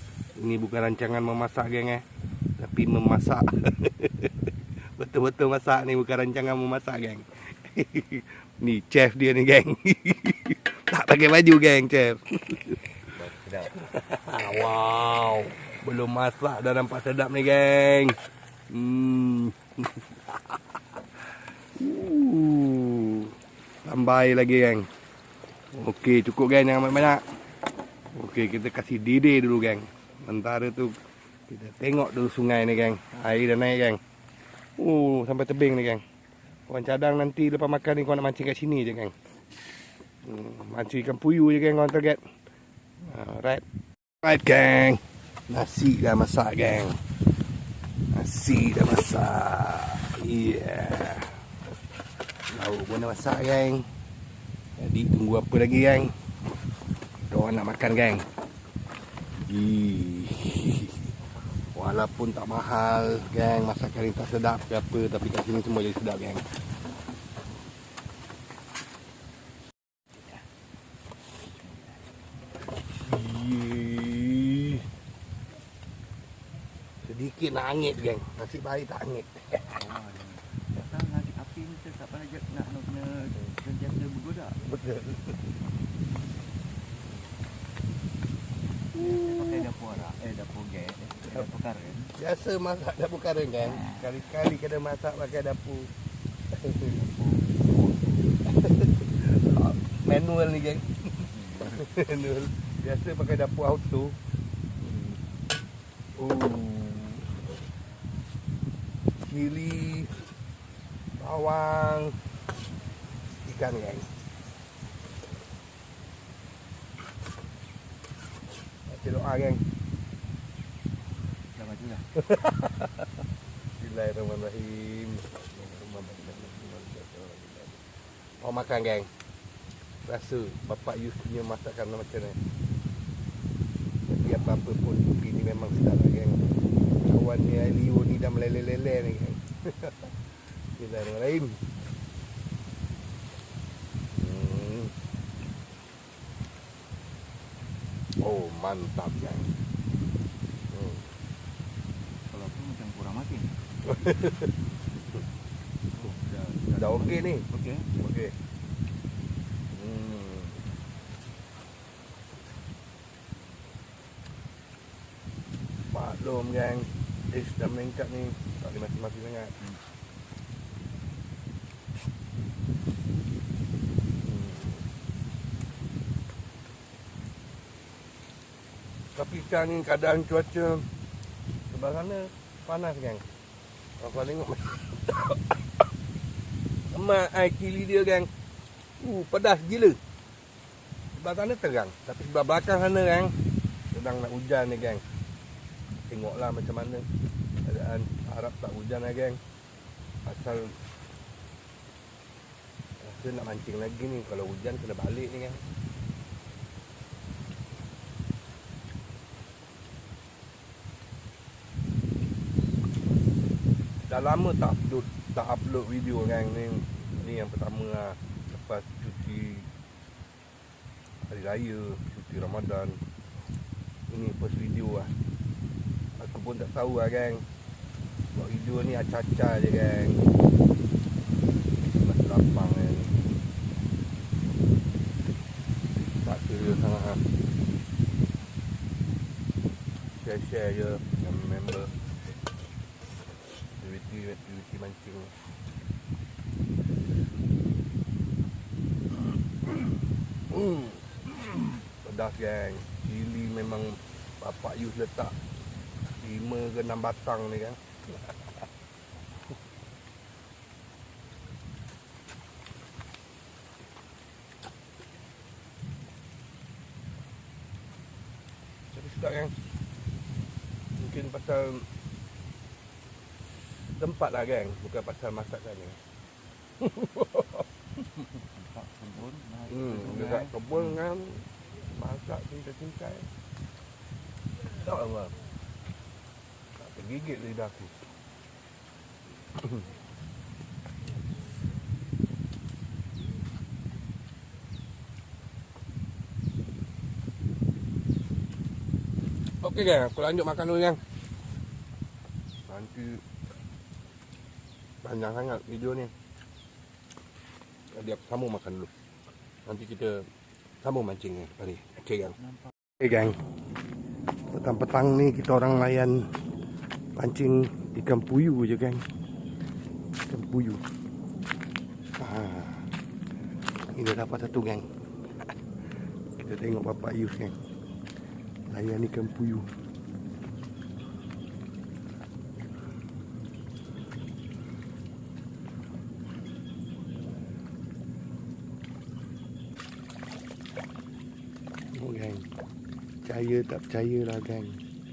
Ini bukan rancangan memasak geng eh. Tapi memasak. Betul-betul masak ni bukan rancangan memasak geng. ni chef dia ni geng. tak pakai baju geng chef. Sedap. wow. Belum masak dah nampak sedap ni geng. Hmm. Uh. Tambah lagi geng. Okey cukup geng jangan banyak-banyak. Okey kita kasih didih dulu geng. Sementara tu kita tengok dulu sungai ni geng. Air dah naik geng. Oh sampai tebing ni geng. Korang cadang nanti lepas makan ni korang nak mancing kat sini je geng. Hmm, mancing ikan puyuh je geng korang target. Alright. Alright geng. Nasi dah masak geng. Nasi dah masak. Yeah. Lauk pun dah masak geng. Jadi tunggu apa lagi geng? Diorang nak makan geng. Ih. Walaupun tak mahal geng, masakan ni tak sedap ke apa tapi kat sini semua jadi sedap geng. Ih. Sedikit nak angit geng. Nasib baik tak angit. Api ni tak pernah nak nak kena sentiasa bergoda. Betul. Pakai dapur arak, eh dapur gas, eh, dapur karen. Biasa masak dapur karen kan. Kali-kali kena masak pakai dapur. Manual ni geng. Manual. Biasa pakai dapur auto. Oh. Cili bawang ikan geng. Baca doa geng. Dah maju dah. Bismillahirrahmanirrahim. Mau makan geng. Rasa bapak Yus punya masakan macam ni. Tapi apa-apa pun kopi ni memang sedap lah geng. Kawan ni Leo ni dah meleleh-leleh ni geng. Bismillahirrahmanirrahim. Hmm. Oh mantap geng. Hmm. Kalau aku macam kurang makin. dah, Dah okey ni. Okey. Okey. Hmm. Maklum gang. Age dah meningkat ni. Tak boleh mati-mati sangat. Hmm. Tapi sekarang ni keadaan cuaca sebelah sana panas gang. Kalau tengok Emak air kili dia gang. Uh, pedas gila. Sebelah sana terang. Tapi sebelah belakang sana gang. Sedang nak hujan ni gang. Tengoklah macam mana. Keadaan harap tak hujan lah gang. Asal Rasa nak mancing lagi ni. Kalau hujan kena balik ni gang. Dah lama tak upload tak upload video kan ni. Ni yang pertama lah. Lepas cuti hari raya cuti Ramadan. Ini first video lah. Aku pun tak tahu lah gang buat video ni acah-acah je gang masih lapang kan tak serius sangat lah. Share-share je dengan member aktiviti-aktiviti mancing Hmm. Pedas geng. Cili memang bapak Yus letak 5 ke 6 batang ni kan. Tapi sedap kan. Mungkin pasal tempat lah geng, bukan pasal masakan ni. Tak kebun. Hmm, dekat kebun kan masak cintai-cintai. Tak apa. Tak tergigit lidah aku. Okey gang, aku lanjut makan dulu gang. Nanti panjang sangat video ni. Aku sambung makan dulu. Nanti kita sambung mancing ni. Okey gang. Okey gang. Petang-petang ni kita orang layan pancing ikan puyuh je gang. Ikan puyuh. Ha. Ini dah dapat satu gang. Kita tengok bapak Yus gang. Layan ikan puyuh. Oh gang Percaya tak percaya lah gang